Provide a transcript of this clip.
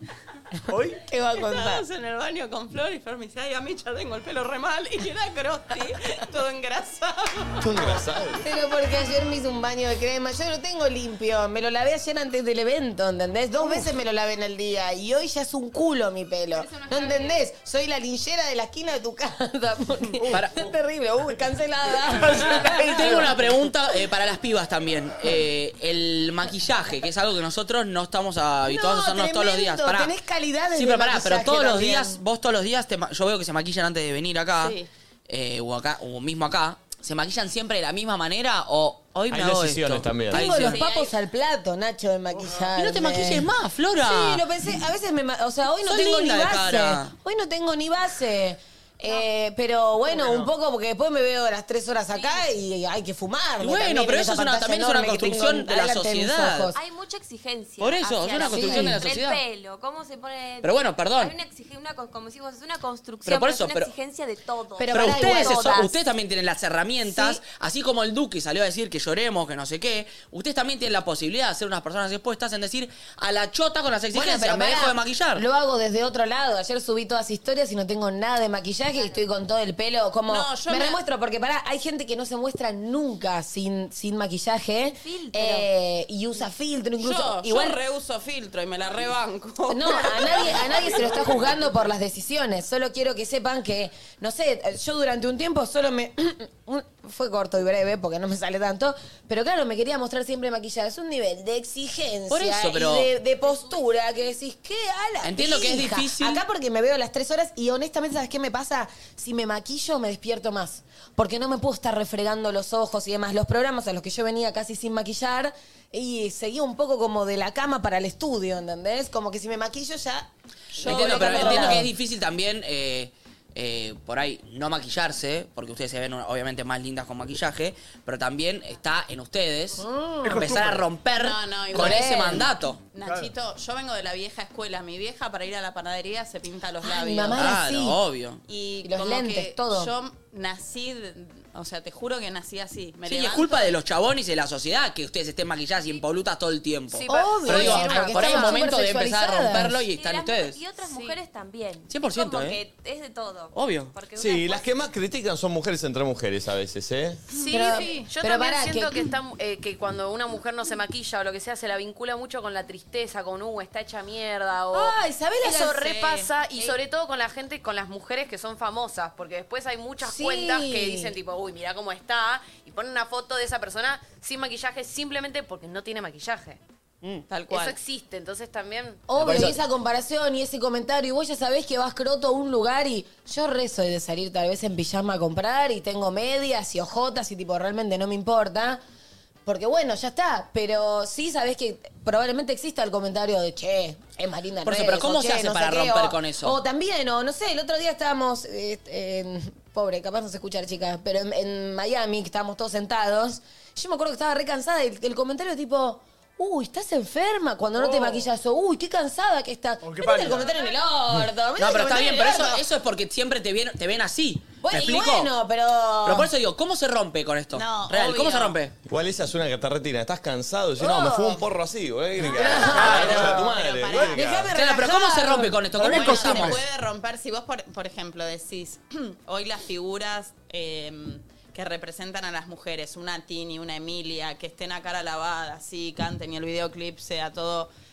¿Hoy? ¿Qué va a Estábamos en el baño con Flor y Flor me dice, ay, a mí ya tengo el pelo re mal. Y era crosti, todo engrasado. Todo engrasado. Pero porque ayer me hice un baño de crema, yo lo tengo limpio, me lo lavé ayer antes del evento, ¿entendés? Dos veces me lo lavé en el día y hoy ya es un culo mi pelo. ¿No entendés? Soy la linchera de la esquina de tu casa. Porque es terrible, uy, cancelada. Tengo una pregunta eh, para las pibas también. Eh, el maquillaje, que es algo que nosotros no estamos habituados No, a usarnos todos los días. tremendo, Pará. Tenés calidades Sí, de pero pará, pero maquillaje todos los también. días, vos todos los días, te ma- yo veo que se maquillan antes de venir acá, Sí. eh, o acá, o mismo acá. ¿Se maquillan siempre de la misma manera o hoy me Hay hago decisiones esto? también. Hay Tengo los decisiones. papos al plato, Nacho, de maquillaje. Y no te maquilles más, Flora. Sí, lo pensé. A veces me. ma- O sea, hoy no Sos tengo ni linda de base. cara. Hoy no tengo ni base. Eh, pero bueno, un poco porque después me veo las tres horas acá y hay que fumar. Y bueno, pero eso es una- también es una construcción de la sociedad. Hay mucha exigencia. Por eso, hacia es una el- construcción de la entre sociedad. El pelo, cómo se pone. Pero bueno, perdón. Hay una exige- una co- como si vos, es una construcción, Pero por eso, es una pero- exigencia de todo. Pero, ustedes, son- ustedes también tienen las herramientas, así como el Duque salió a decir que lloremos, que no sé qué, ustedes también tienen la posibilidad de ser unas personas expuestas en decir a la chota con las exigencias, me pará, dejo de maquillar. Lo hago desde otro lado. Ayer subí todas historias y no tengo nada de maquillaje y estoy con todo el pelo. Como No, yo me, me- remuestro, porque pará, hay gente que no se muestra nunca sin, sin maquillaje. eh, y usa filtro, incluso. Yo, igual yo reuso filtro y me la rebanco. No, a nadie, a nadie se lo está juzgando por las decisiones. Solo quiero que sepan que, no sé, yo durante un tiempo solo me. Fue corto y breve porque no me sale tanto. Pero claro, me quería mostrar siempre maquillada. Es un nivel de exigencia Por eso, y pero- de, de postura que decís, ¿qué ala? Entiendo que es difícil. Acá porque me veo las tres horas y honestamente, ¿sabes qué me pasa? Si me maquillo, me despierto más. Porque no me puedo estar refregando los ojos y demás. Los programas a los que yo venía casi sin maquillar y seguía un poco como de la cama para el estudio, ¿entendés? Como que si me maquillo ya. yo entiendo, pero voy para otro entiendo que lado. es difícil también eh, eh, por ahí no maquillarse, porque ustedes se ven obviamente más lindas con maquillaje, pero también está en ustedes Ah. empezar a romper No, no, igual. con ese mandato. Nachito, yo vengo de la vieja escuela. Mi vieja para ir a la panadería se pinta los labios. mi mamá era así. Claro, Ah, obvio. Y, Y los como lentes, que todo. Yo nací, de- o sea, te juro que nací así. Me Sí, y es levanto- culpa de los chabones y de la sociedad que ustedes estén maquilladas y impolutas todo el tiempo. Sí, Pero obvio, digo, porque por ahí es estamos momento de empezar a supersexualizadas. romperlo y están las ustedes. mu- Y otras mujeres también. 100%, Como ¿eh? que es de todo. Obvio. Porque una Sí, las que más critican son mujeres entre mujeres a veces, ¿eh? Sí, Pero- sí. Yo pero también pará, siento que- que, está, eh, que cuando una mujer no se maquilla o lo que sea, se la vincula mucho con la tristeza, con, uh, está hecha mierda. O Ay, ¿sabés la- Eso Sí. repasa y Sí. sobre todo con la gente, con las mujeres que son famosas, porque después hay muchas Sí. cuentas que dicen tipo, uy, mira cómo está, y ponen una foto de esa persona sin maquillaje simplemente porque no tiene maquillaje. Mm, Tal cual. Eso existe, entonces también... Obvio, y esa comparación y ese comentario, y vos ya sabés que vas croto a un lugar y yo rezo de salir tal vez en pijama a comprar y tengo medias y ojotas y tipo, realmente no me importa. Porque bueno, ya está, pero sí sabés que probablemente exista el comentario de, che, es más linda en Por eso, redes, pero ¿cómo o, se "Che, hace no sé para qué", romper o- con eso? O también, o no sé, el otro día estábamos, eh, en- pobre, capaz no se escucha la chica, pero en, en Miami, que estábamos todos sentados, yo me acuerdo que estaba re cansada y el, el comentario tipo, Uy, estás enferma cuando no te maquillas. O, uy, qué cansada que estás. Métete el Oh. pálida. comentario en el orto. No, pero está bien, pero eso, eso es porque siempre te, vieron- te ven así. ¿Me Bueno, y explico? bueno, pero... Pero por eso digo, ¿cómo se rompe con esto? No, Real, ¿cómo obvio. se rompe? Igual esa es una catarretina. Estás cansado. Dices, no, me fue un porro así, güey. tu madre. boludo. Claro, pero ¿cómo se rompe con esto? ¿Cómo Bueno, empezamos? Se puede romper si vos, por, por ejemplo, decís, hoy las figuras eh, que representan a las mujeres, una Tini, una Emilia, que estén a cara lavada, así, canten y el videoclip sea todo...